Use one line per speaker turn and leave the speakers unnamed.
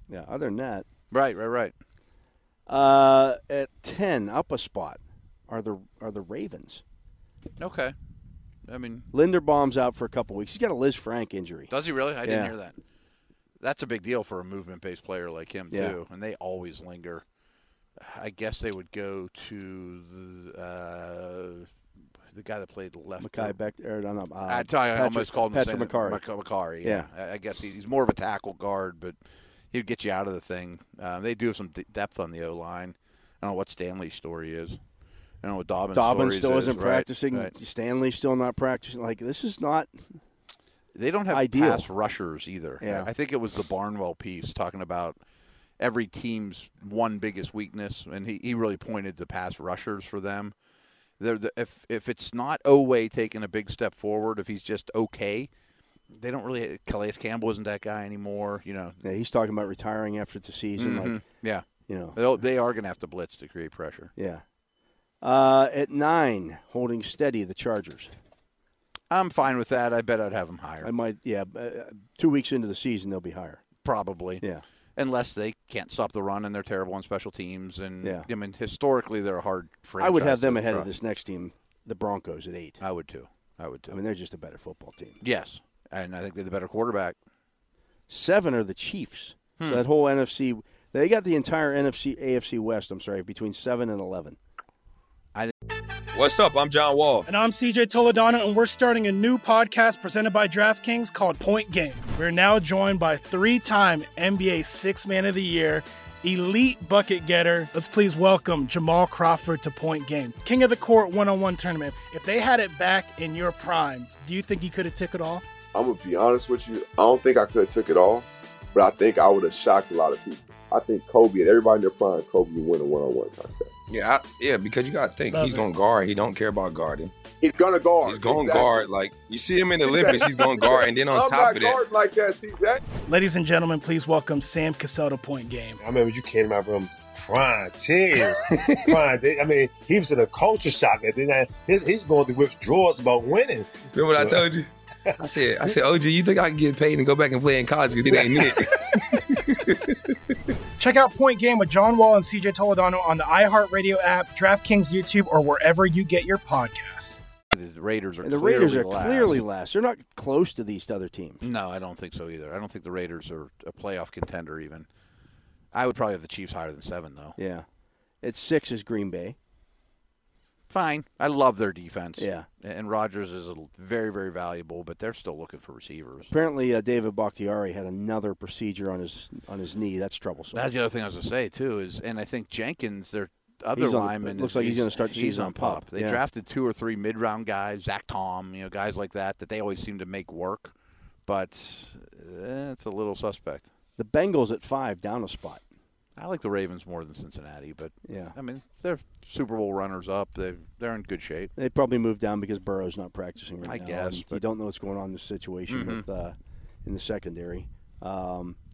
Yeah, other than that.
Right, right, right.
Uh, at 10, up a spot are the are the Ravens.
Okay. I mean,
Linderbaum's out for a couple weeks. He's got a Liz Frank injury.
does he really? I
Yeah.
didn't hear that. That's a big deal for a movement-based player like him
Yeah.
too, and they always linger. I guess they would go to the, uh, the guy that played left.
Mackay Beck. Or, no, no, uh,
I tell you, I
Patrick-
almost called him
Patrick
saying-
McCarry.
Mac- Macari, yeah. I, I guess he, he's more of a tackle guard, but he'd get you out of the thing. Um, they do have some d- depth on the O line. I don't know what Stanley's story is. I don't know what Dobbins.
Dobbins
stories
still
is,
isn't
right,
practicing.
right.
Stanley's still not practicing. Like this is not.
They don't have
Ideal.
pass rushers either.
Yeah.
I think it was the Barnwell piece talking about every team's one biggest weakness, and he, he really pointed to pass rushers for them. They're the, if if it's not Oway taking a big step forward, if he's just okay, they don't really. Calais Campbell isn't that guy anymore. You know.
Yeah, he's talking about retiring after the season. Like
Yeah.
you know.
They'll- They are going to have to blitz to create pressure.
Yeah. Uh, at nine, holding steady the Chargers.
I'm fine with that. I bet I'd have them higher,
I might. Yeah. Uh, two weeks into the season, they'll be higher.
probably.
Yeah.
Unless they can't stop the run and they're terrible on special teams, and
Yeah.
I mean historically they're a hard.
I would
franchise
have them
to
ahead of
try.
this next team, the Broncos, at eight.
I would too. I would too.
I mean, they're just a better football team.
yes, and I think they're the better quarterback.
Seven are the Chiefs.
Hmm.
So that whole NFC, they got the entire NFC, AFC West. I'm sorry, between seven and eleven.
What's up? I'm John Wall.
And I'm CJ Toledano, and we're starting a new podcast presented by DraftKings called Point Game. We're now joined by three time NBA Six Man of the Year, elite bucket getter. Let's please welcome Jamal Crawford to Point Game, King of the Court one on one tournament. If they had it back in your prime, do you think he could have took it all?
I'm gonna be honest with you. I don't think I could have took it all, but I think I would have shocked a lot of people. I think Kobe and everybody in their prime, Kobe would win a one-on-one contest.
Yeah, I, yeah, because you gotta think
Love
he's
it.
gonna guard. He don't care about guarding.
He's gonna guard.
He's gonna
Oh, Exactly.
guard. Like you see him in the Olympics, he's gonna guard, and then on
I'm
top
not
of that,
guarding like that. See that?
Ladies and gentlemen, please welcome Sam Cassell to Point Game.
I remember you came in my room crying tears, crying. I mean, he was in a culture shock, and then I, his, he's going to withdrawals about winning.
remember what I told you? I said, I said, OG, you think I can get paid and go back and play in college because it ain't it?
Check out Point Game with John Wall and CJ Toledano on the iHeartRadio app, DraftKings YouTube, or wherever you get your podcasts.
The Raiders are
And the Raiders are
clearly last. Hmm.
clearly last. They're not close to these other teams.
No, I don't think so either. I don't think the Raiders are a playoff contender even. I would probably have the Chiefs higher than seven though.
Yeah. At six is Green Bay.
fine. I love their defense.
Yeah.
And Rogers is a l- very, very valuable, but they're still looking for receivers.
Apparently, uh, David Bakhtiari had another procedure on his on his knee. That's troublesome.
That's the other thing I was going to say too is, and I think Jenkins, their other
He's on the-
lineman,
looks
is-
like he's gonna start the
he's
season
on
on pup,
pop. They
yeah.
drafted two or three mid-round guys, Zach Tom, you know, guys like that that they always seem to make work, but eh, it's a little suspect.
The Bengals at five, down a spot.
I like the Ravens more than Cincinnati, but
Yeah.
I mean they're Super Bowl runners up. They they're in good shape.
They probably moved down because Burrow's not practicing right
I
now.
guess,
and you
but- Mm-hmm.
don't know what's going on in the situation with uh, in the secondary. Um,